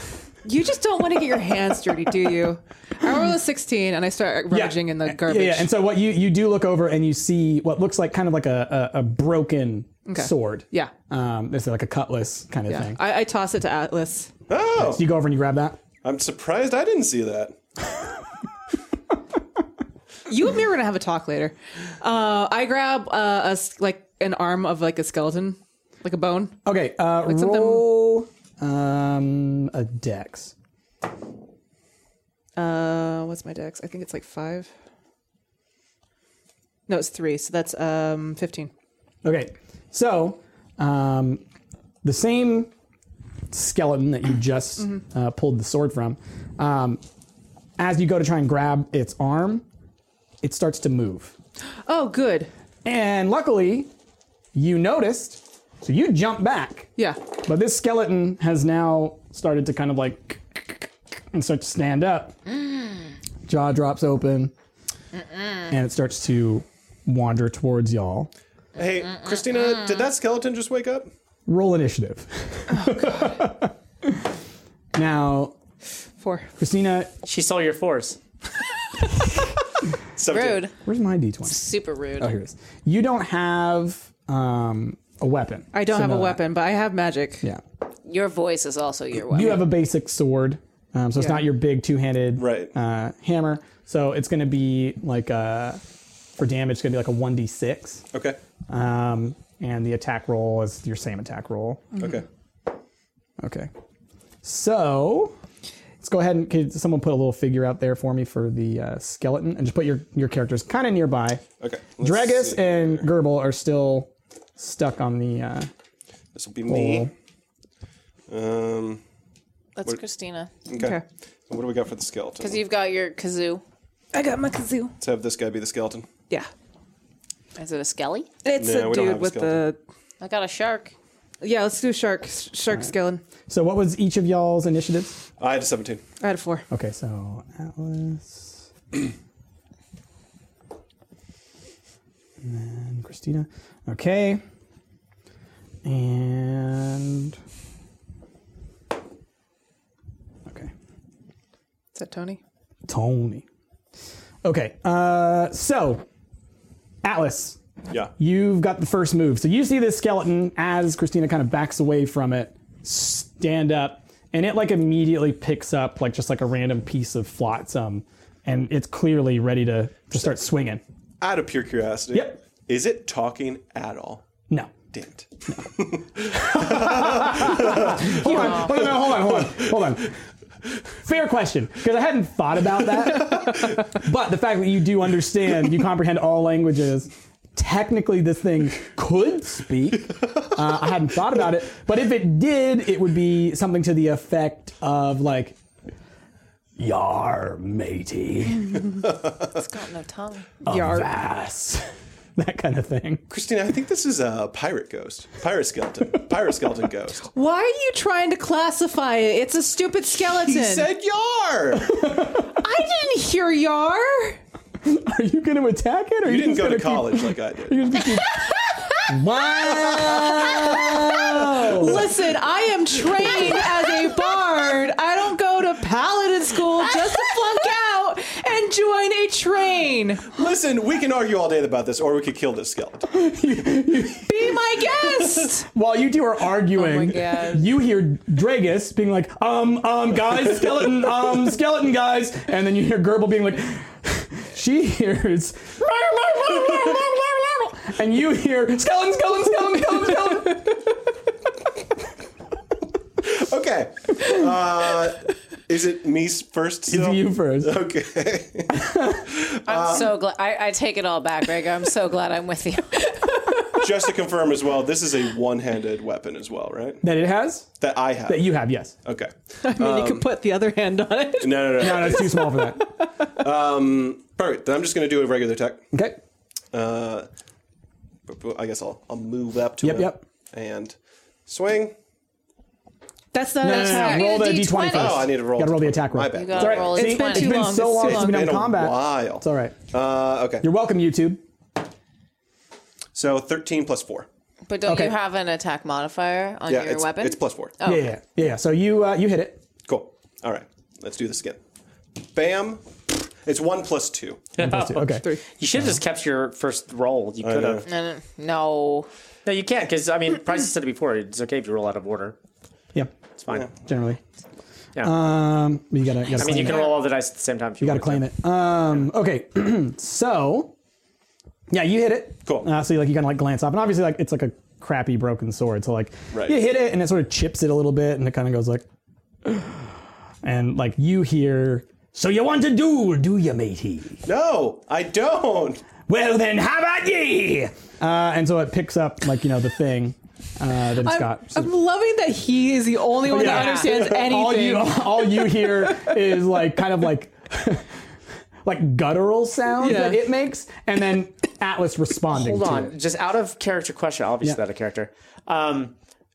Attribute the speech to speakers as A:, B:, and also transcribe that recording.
A: You just don't want to get your hands dirty, do you? I roll a 16 and I start rummaging in the garbage.
B: Yeah, yeah. And so what you you do look over and you see what looks like kind of like a a, a broken sword.
A: Yeah.
B: Um, this is like a cutlass kind of
A: yeah.
B: thing.
A: I, I toss it to Atlas.
C: Oh,
B: you go over and you grab that.
C: I'm surprised I didn't see that.
A: You and me are gonna have a talk later. Uh, I grab uh, a s- like an arm of like a skeleton, like a bone.
B: Okay. Uh,
A: something-
B: roll um, a dex.
A: Uh, what's my dex? I think it's like five. No, it's three. So that's um fifteen.
B: Okay. So um, the same skeleton that you just uh, pulled the sword from. Um, as you go to try and grab its arm, it starts to move.
A: Oh, good.
B: And luckily, you noticed, so you jump back.
A: Yeah.
B: But this skeleton has now started to kind of like and start to stand up. Jaw drops open, and it starts to wander towards y'all.
C: Hey, Christina, did that skeleton just wake up?
B: Roll initiative. now,
A: Four.
B: Christina,
D: She saw your force.
E: Rude.
B: where's my d20?
E: Super rude.
B: Oh, here it is. You don't have um, a weapon.
A: I don't
B: So
A: have a
B: no-
A: weapon, but I have magic.
B: Yeah.
E: Your voice is also your weapon.
B: You have a basic sword, um, so it's
A: Yeah.
B: not your big two-handed
C: Right.
B: uh, hammer. So it's going to be like a, for damage, it's going to be like a one d six,
C: Okay.
B: um, and the attack roll is your same attack roll.
C: Okay.
B: Okay. So let's go ahead and could someone put a little figure out there for me for the uh, skeleton, and just put your your characters kind of nearby.
C: Okay.
B: Dragus and Gerbil are still stuck on the. Uh,
C: This will be me. Um,
E: That's Christina.
C: okay.
A: Okay.
C: So what do we got for the skeleton?
E: Because you've got your kazoo. I got my kazoo.
C: Let's have this guy be the skeleton.
A: Yeah.
E: Is it a skelly?
A: It's
C: No,
A: a
C: we don't have a
A: dude with the.
E: I got a shark.
A: Yeah, let's do shark. s- Shark skeleton.
B: so what was each of y'all's initiatives?
C: I had a 17.
A: I had a four.
B: Okay, so Atlas. and then Christina. Okay. And. Okay.
A: Is that Tony?
B: Tony. Okay, uh, so. Atlas,
C: Yeah.
B: you've got the first move. So you see this skeleton as Christina kind of backs away from it, stand up, and it like immediately picks up like just like a random piece of flotsam, and it's clearly ready to just start swinging.
C: Out of pure curiosity.
B: Yep.
C: Is it talking at all?
B: No.
C: Damn it.
B: Hold on, hold on, hold on, hold on, hold on. Fair question, because I hadn't thought about that. but the fact that you do understand, you comprehend all languages, technically this thing could speak. Uh, I hadn't thought about it, but if it did, it would be something to the effect of like, "Yar, matey,
E: It's got no tongue.
C: Oh,
A: Yar.
B: ass," that kind of thing.
C: Christina, I think this is a pirate ghost. Pirate skeleton. pirate skeleton ghost.
A: Why are you trying to classify it? It's a stupid skeleton.
C: He said yar!
A: I didn't hear yar.
B: Are you going to attack it, or are
C: you didn't
B: just
C: go
B: gonna
C: to
B: keep-
C: college like I did.
B: Wow!
A: Listen, I am trained as a bard. I don't go to paladin school just to flunk out and join a train.
C: Listen, we can argue all day about this, or we could kill this skeleton.
A: Be my guest.
B: while you two
A: Oh
B: are arguing,
E: God.
B: you hear Dragus being like, um, um, guys, skeleton, um, skeleton, guys. And then you hear Gerbil being like, she hears, and you hear, skeleton, skeleton, skeleton, skeleton, skeleton.
C: Okay. Uh, is it me s- first?
B: It's
C: still?
B: you first.
C: Okay.
B: Um,
E: I'm so glad. I, I take it all back, Gregor. I'm so glad I'm with you.
C: Just to confirm as well, this is a one-handed weapon as well, right?
B: That it has?
C: That I have.
B: That you have, yes.
C: Okay.
A: I mean, you
B: Um,
A: could put the other hand on it.
C: No, no, no.
B: No, that's too small for that.
C: Perfect. Then I'm just going to do a regular attack.
B: Okay.
C: Uh, but- but I guess I'll I'll move up to
B: Yep,
C: him
B: yep.
C: and swing.
A: That's not
B: No,
A: an
B: no, no,
A: attack.
B: no. Uh,
E: You
B: Roll
E: need
B: the
E: a
B: d20
E: D20.
B: first.
C: Oh, I need to roll
B: Gotta roll the
C: d20.
B: attack roll.
C: My bad.
E: You gotta
B: all right.
E: roll a
A: It's been
E: 20.
A: too
B: It's been
A: long.
B: so long
A: It's
B: since we've
C: been
B: done
C: a
B: combat.
C: while.
B: It's all right.
C: Uh, okay.
B: You're welcome, YouTube.
C: So 13 plus four.
E: But don't
B: Okay.
E: you have an attack modifier on
C: Yeah,
E: your
C: it's,
E: weapon?
C: it's plus four.
A: Oh.
B: Yeah, yeah, yeah, yeah. So you uh, you hit it.
C: Cool. All right. Let's do this again. Bam. It's one Oh, plus two.
B: Okay.
D: You should have just kept your first roll. You could have.
E: No, no, no.
D: No, you can't because I mean, Price said it before. It's okay if you roll out of order.
B: Yeah.
D: It's fine.
B: Generally.
D: Yeah.
B: Um, but you gotta. You gotta
D: I mean, you can roll all the dice at the same time. If you,
B: You got to
D: want
B: claim it. Um, okay, so yeah, you hit it.
C: Cool.
B: Uh, so you like you kind of like glance up, and obviously like it's like a crappy broken sword. So like
C: Right.
B: you hit it, and it sort of chips it a little bit, and it kind of goes like, and like you hear. So you want to do, do you, matey?
C: No, I don't.
B: Well then, how about ye? Uh, and so it picks up like you know the thing, uh, than
A: I'm,
B: Scott. So-
A: I'm loving that he is the only one
B: Yeah.
A: that understands anything.
B: all you all you hear is like kind of like like guttural sound that
A: Yeah.
B: it makes, and then Atlas responding.
D: Hold
B: to
D: on,
B: it.
D: just out of character question. Obviously,
B: Yeah.
D: out of character. Um,